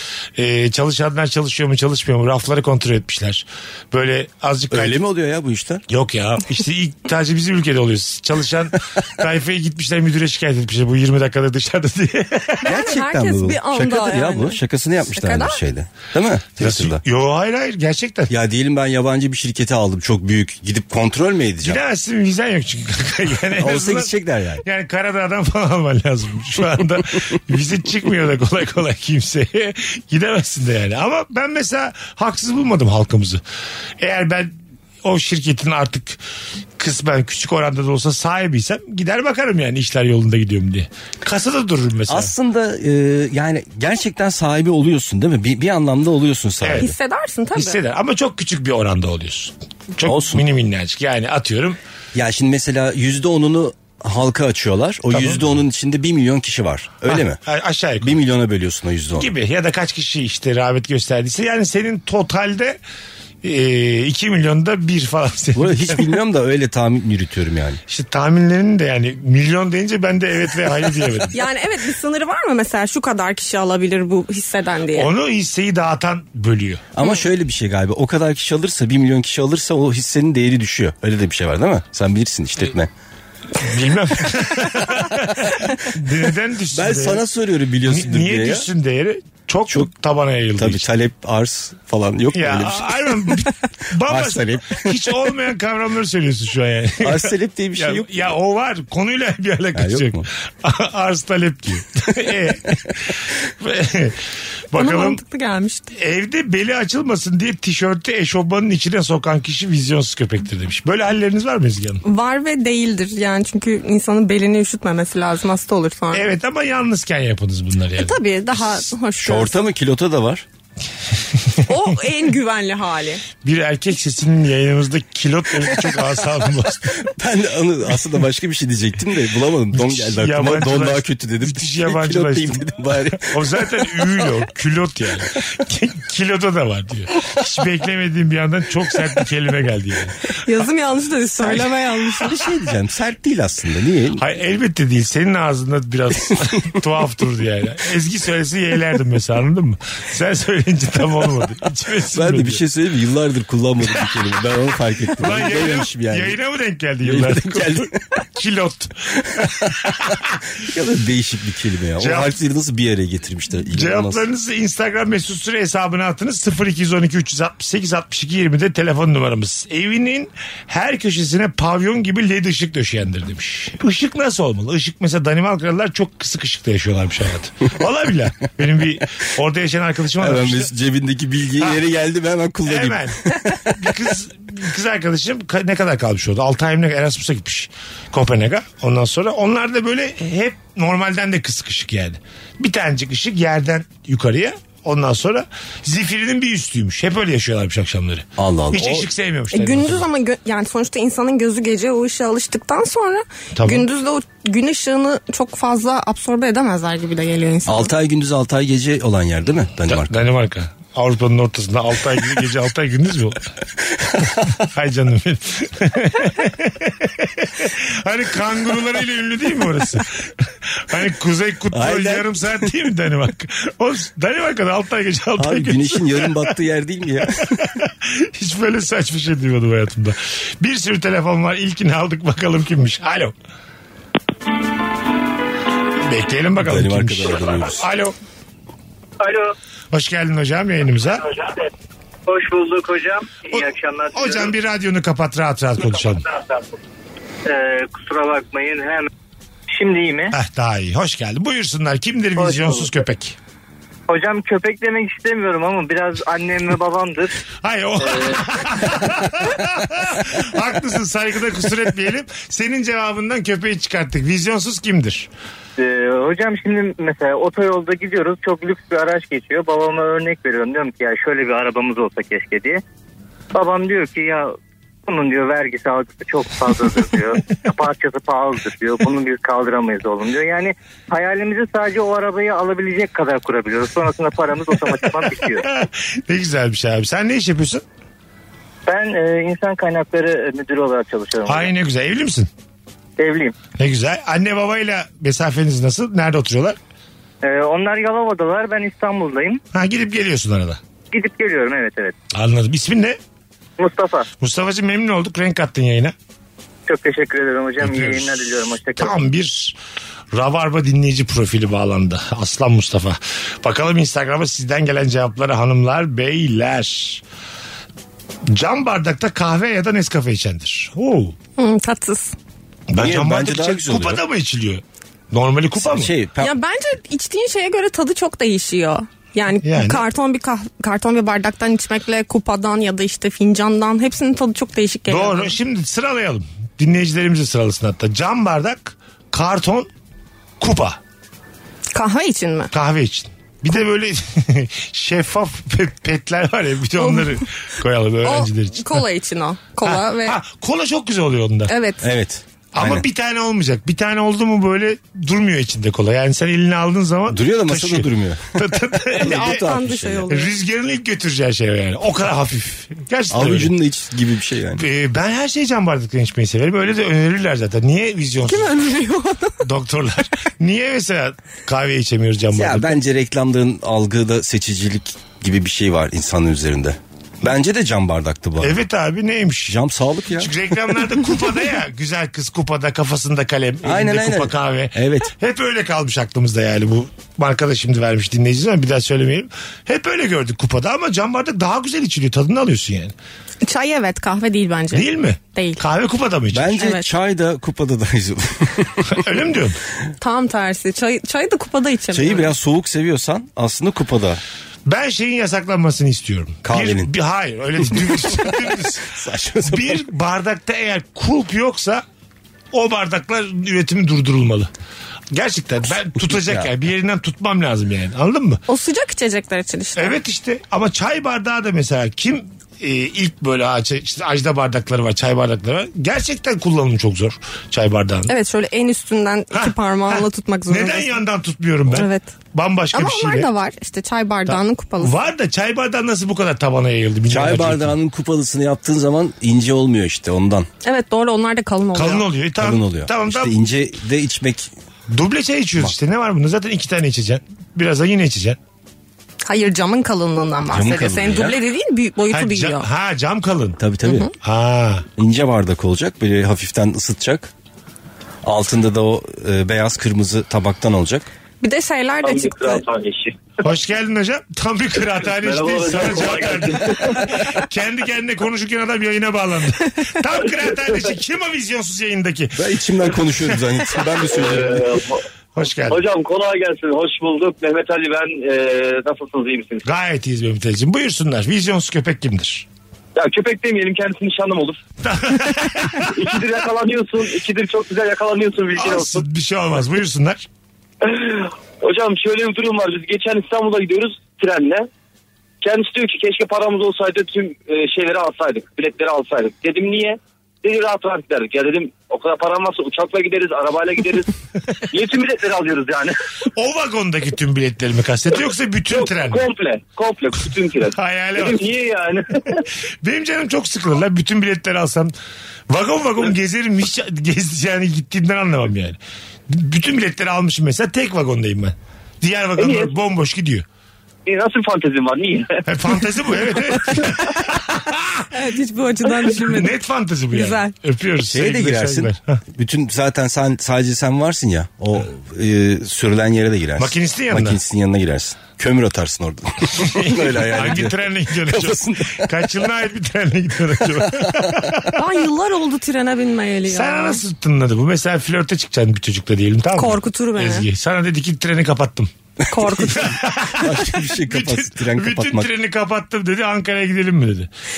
e, çalışanlar çalışıyor mu çalışmıyor mu rafları kontrol etmişler. Böyle azıcık kay- Öyle mi oluyor ya bu işler? Yok ya işte ilk sadece bizim ülkede oluyoruz. Çalışan tayfaya gitmişler müdüre şikayet etmişler bu 20 dakikada dışarıda diye. Gerçekten herkes mi bu. bir anda Şakadır ya yani. bu. Şakasını yapmışlar Şakada. bir şeyde. Değil mi? Twitter'da. Yo hayır hayır gerçekten. Ya diyelim ben yabancı bir şirkete aldım çok büyük. Gidip kontrol mü edeceğim? Gidemezsin vizen yok çünkü. yani en Olsa azından- gidecekler yani. Yani Karadağ'dan falan alman lazım. Şu anda vize çıkmıyor da kolay kolay kimseye. Gidemezsin de yani. Ama ben mesela haksız bulmadım halkımızı. Eğer ben o şirketin artık kısmen küçük oranda da olsa sahibiysem gider bakarım yani işler yolunda gidiyor mu diye. Kasada dururum mesela. Aslında e, yani gerçekten sahibi oluyorsun değil mi? Bir, bir anlamda oluyorsun sahibi. Evet. Hissedersin tabii. Hisseder ama çok küçük bir oranda oluyorsun. Çok Olsun. mini minnacık yani atıyorum Ya şimdi mesela yüzde onunu halka açıyorlar. O yüzde onun içinde bir milyon kişi var. Öyle mi? Ah, a- aşağı yukarı. Bir milyona bölüyorsun o yüzde onu. gibi ya da kaç kişi işte rağbet gösterdiyse yani senin totalde e, 2 milyonda bir falan Bu senin. arada hiç bilmiyorum da öyle tahmin yürütüyorum yani. İşte tahminlerin de yani milyon deyince ben de evet ve hayır diyemedim. Yani evet bir sınırı var mı mesela şu kadar kişi alabilir bu hisseden diye. Onu hisseyi dağıtan bölüyor. Ama şöyle bir şey galiba o kadar kişi alırsa bir milyon kişi alırsa o hissenin değeri düşüyor. Öyle de bir şey var değil mi? Sen bilirsin işletme. Bilmem. Neden düşsün değeri? Ben sana soruyorum biliyorsun Ni- diye. Niye ya. düşsün değeri? Çok, tabana yayıldı. Tabii talep, arz falan yok mu öyle bir Ya şey. aynen. Bamba, Arz talep. hiç olmayan kavramları söylüyorsun şu an yani. Arz talep diye bir şey ya, yok. ya o var. Konuyla bir alakası Ha, yok. yok mu? Arz talep diyor. E. Bana Bakalım mantıklı gelmişti. evde beli açılmasın diye tişörtü eşofmanın içine sokan kişi vizyonsuz köpektir demiş. Böyle halleriniz var mı Ezgi Hanım? Var ve değildir yani çünkü insanın belini üşütmemesi lazım hasta olur sonra. E, Evet ama yalnızken yapınız bunları yani. Tabii daha hoş. Şorta mı kilota da var. O en güvenli hali. Bir erkek sesinin yayınımızda kilot demesi çok asabım bastı. Ben de anı- aslında başka bir şey diyecektim de bulamadım. Don geldi aklıma. Don daha kötü dedim. Müthiş yabancılaştım. Pilot değil dedim bari. O zaten üğüyle o. Külot yani. Kiloda da var diyor. Hiç beklemediğim bir yandan çok sert bir kelime geldi yani. Yazım yanlış da söyleme yanlış. Bir şey diyeceğim. Sert değil aslında. Niye? Hayır elbette değil. Senin ağzında biraz tuhaf durdu yani. Ezgi söylese yeğlerdim mesela anladın mı? Sen söyleyince tam olmadı. İçime Ben de sinmedi. bir şey söyleyeyim mi? Yıllardır kullanmadım bir kelime. Ben onu fark ettim. Lan Ben yayına, Dememişim yani. yayına mı denk geldi Yayına yıllar? denk geldi. Kilot. Ne kadar değişik bir kelime ya. Cevap- o harfleri nasıl bir araya getirmişler? İnanılmaz. Cevaplarınızı Instagram mesut süre hesabına atınız. 0212 368 62 20'de telefon numaramız. Evinin her köşesine pavyon gibi led ışık döşeyendir demiş. Işık nasıl olmalı? Işık mesela Danimarkalılar çok kısık ışıkta yaşıyorlarmış hayatı. Valla bile. Benim bir orada yaşayan arkadaşım Hemen anlatmıştı. Mesut cebindeki bilgiye yere geldi ben hemen kullanayım. Hemen. bir kız bir kız arkadaşım ka- ne kadar kalmış orada? 6 ay mı ne- Erasmus'a gitmiş. Kopenhag'a. Ondan sonra onlar da böyle hep normalden de kısık ışık yani. Bir tanecik ışık yerden yukarıya. Ondan sonra zifirinin bir üstüymüş. Hep öyle yaşıyorlarmış akşamları. Allah Allah. Hiç O- ışık sevmiyormuş. E, gündüz ama gö- yani sonuçta insanın gözü gece o ışığa alıştıktan sonra Tamam. gündüz de o gün ışığını çok fazla absorbe edemezler gibi de geliyor insan. 6 ay gündüz 6 ay gece olan yer değil mi Danimarka? Danimarka. Avrupa'nın ortasında 6 ay gündüz gece 6 ay gündüz mü? Hay canım benim. hani kangurularıyla ünlü değil mi orası? hani Kuzey Kutbu Aynen. yarım saat değil mi Danimarka? Oğlum Danimarka'da 6 ay gece 6 ay Abi gündüz. güneşin yarım battığı yer değil mi ya? Hiç böyle saçma şey duymadım hayatımda. Bir sürü telefon var. İlkini aldık bakalım kimmiş. Alo. Bekleyelim bakalım kimmiş. Danimarka'da aranıyoruz. Alo. Alo. Hoş geldin hocam yayınımıza. Hoş bulduk hocam. İyi akşamlar. Hocam bir radyonu kapat rahat rahat konuşalım. Ee, kusura bakmayın hemen. Şimdi iyi mi? Heh, daha iyi. Hoş geldin. Buyursunlar. Kimdir Hoş vizyonsuz bulduk. köpek? Hocam köpek demek istemiyorum ama biraz annem ve babamdır. Hayır o. Ee, Haklısın saygıda kusur etmeyelim. Senin cevabından köpeği çıkarttık. Vizyonsuz kimdir? Ee, hocam şimdi mesela otoyolda gidiyoruz. Çok lüks bir araç geçiyor. Babama örnek veriyorum. Diyorum ki ya şöyle bir arabamız olsa keşke diye. Babam diyor ki ya bunun diyor vergisi algısı çok fazladır diyor. Parçası pahalıdır diyor. Bunu biz kaldıramayız oğlum diyor. Yani hayalimizi sadece o arabayı alabilecek kadar kurabiliyoruz. Sonrasında paramız otomatikman bitiyor. ne güzel bir şey abi. Sen ne iş yapıyorsun? Ben e, insan kaynakları e, müdürü olarak çalışıyorum. Ay ne güzel. Evli misin? Evliyim. Ne güzel. Anne babayla mesafeniz nasıl? Nerede oturuyorlar? E, onlar Yalova'dalar. Ben İstanbul'dayım. Ha gidip geliyorsun arada. Gidip geliyorum evet evet. Anladım. İsmin ne? Mustafa Mustafa'cığım memnun olduk. Renk kattın yayına. çok teşekkür ederim hocam. İyi Öpüyoruz. yayınlar diliyorum. Hoşçakalın. Tam bir Rabarba dinleyici profili bağlandı. Aslan Mustafa. Bakalım Instagram'a sizden gelen cevapları hanımlar, beyler. Cam bardakta kahve ya da Nescafe içendir. Oo. Hı, tatsız. Ben Niye? cam Bence bardak daha içen- güzel oluyor. kupada mı içiliyor? Normali kupa mı? Şey, pe- Ya bence içtiğin şeye göre tadı çok değişiyor. Yani, Yani. karton bir kah- karton bir bardaktan içmekle kupadan ya da işte fincandan hepsinin tadı çok değişik geliyor. Doğru. Şimdi sıralayalım. Dinleyicilerimizi sıralasın hatta. Cam bardak, karton, kupa. Kahve için mi? Kahve için. Bir de böyle şeffaf pe- petler var ya bir de onları koyalım öğrenciler için. O kola için o. Kola Ha, ve ha, E, kola çok güzel oluyor onda. evet. evet. Ama Aynen. bir tane olmayacak. Bir tane oldu mu böyle durmuyor içinde kola. Yani sen elini aldığın zaman Duruyor da masada durmuyor. Ta- ta- ta- Ay, tuhaf Tam bir da şey şey ya. oluyor. Rüzgarın ilk götüreceği şey o yani. O kadar hafif. Gerçekten öyle. Avucunun iç gibi bir şey yani. Ee, ben her şeyi cam bardakla içmeyi severim. Öyle de önerirler zaten. Niye vizyonsuz doktorlar? Niye mesela kahve içemiyoruz cam Ya bardakla? bence reklamların algıda seçicilik gibi bir şey var insanın üzerinde. Bence de cam bardaktı bu. arada. Evet abi neymiş? Cam sağlık ya. Çünkü reklamlarda kupada ya güzel kız kupada kafasında kalem elinde Aynen, kupa aynen. kahve. Evet. Hep öyle kalmış aklımızda yani bu marka da şimdi vermiş dinleyicimiz ama bir daha söylemeyelim. Hep öyle gördük kupada ama cam bardak daha güzel içiliyor tadını alıyorsun yani. Çay evet kahve değil bence. Değil mi? Değil. Kahve kupada mı içiyorsun? Bence Evet. çay da kupada da güzel. öyle mi diyorsun? Tam tersi. Çay, çayı da kupada içelim. Çayı biraz soğuk seviyorsan aslında kupada. Ben şeyin yasaklanmasını istiyorum. Kahvenin. Bir, bir- hayır öyle değil. Dümdüz, dümdüz. Saçma sapan. bir bardakta eğer kulp yoksa o bardaklar üretimi durdurulmalı. Gerçekten ben tutacak yani. Bir yerinden tutmam lazım yani. Anladın mı? O sıcak içecekler için işte. Evet işte ama çay bardağı da mesela kim e, ilk böyle ha, çay- işte ajda bardakları var, çay bardakları var. Gerçekten kullanımı çok zor çay bardağının. Evet şöyle en üstünden Ha, iki parmağınla ha. tutmak zorundasın. Neden yandan tutmuyorum ben? Evet. Bambaşka Ama şey bir şeyle. onlar da var. İşte çay bardağının kupalısı. Var da çay bardağı nasıl bu kadar tabana yayıldı? bilmiyorum Çay gerçekten. bardağının kupalısını yaptığın zaman ince olmuyor işte ondan. Evet doğru onlar da kalın oluyor. Kalın oluyor. E, tamam, Kalın oluyor. Tamam, işte tamam. ince de içmek Duble çay içiyoruz işte. Ne var bunda? Zaten iki tane içeceksin. Birazdan yine içeceksin. Hayır camın kalınlığından bahsediyor. kalınlığı Senin ya. duble dediğin büyük boyutu Ha, büyüyor. cam, ha cam kalın. tabii tabii. Ha. İnce bardak olacak böyle hafiften ısıtacak. Altında da o e, beyaz kırmızı tabaktan olacak. Bir de şeyler de çıktı. Hoş geldin hocam. Tam bir kıraathane Merhaba işte. hocam, Sana kolay cevap verdim. Kendi kendine konuşurken adam yayına bağlandı. Tam kıraathane işi. Kim o vizyonsuz yayındaki? Ben içimden konuşuyorum zannettim. Ben bir söyleyeyim. Hoş geldin. Hocam kolay gelsin. Hoş bulduk. Mehmet Ali ben. Ee, nasılsınız iyi misiniz? Gayet iyiyiz Mehmet Ali'cim. Buyursunlar. Vizyonsuz köpek kimdir? Ya köpek demeyelim kendisi nişanlım olur. ikidir yakalanıyorsun. ikidir çok güzel yakalanıyorsun bilgin olsun. Olsun bir şey olmaz. Buyursunlar. Hocam şöyle bir durum var. Biz geçen İstanbul'a gidiyoruz trenle. Kendisi diyor ki keşke paramız olsaydı tüm e, şeyleri alsaydık. Biletleri alsaydık. Dedim niye? Dedi rahat rahat giderdik. Ya dedim o kadar param varsa uçakla gideriz, arabayla gideriz. niye tüm biletleri alıyoruz yani? O vagondaki tüm biletlerimi kastediyor yoksa bütün Yok, tren mi? komple. Komple bütün tren. Hayale Dedim bak. niye yani? Benim canım çok sıkılır lan. Bütün biletleri alsam vagon vagon gezerim. Hiç gez, yani gittiğimden anlamam yani. B- Bütün biletleri almışım mesela. Tek vagondayım ben. Diğer vagonlar Evet. bomboş gidiyor. E, Ee, nasıl fantezim var niye? Ha, E, fantezi bu evet. evet. Evet hiç bu açıdan düşünmedim. Net fantezi bu yani. Güzel. Öpüyoruz. Şeye de sevgiler, girersin. saygılar. Hah. Bütün zaten sen sadece sen varsın ya. O e, sürülen yere de girersin. Makinistin yanına. Makinistin yanına girersin. Kömür atarsın orada. Öyle hayal Hangi ediyorum. trenle gidiyorsun acaba? Kaç yılına ait bir trenle gidiyorsun acaba? Ben yıllar oldu trene binmeyeli ya. Sana nasıl tınladı bu? Mesela flörte çıkacaksın bir çocukla diyelim tamam mı? Korkutur beni. Ezgi. Sana dedi ki treni kapattım. Korkutur. Başka bir şey kapat. Tren bütün kapatmak. treni kapattım dedi Ankara'ya gidelim mi dedi.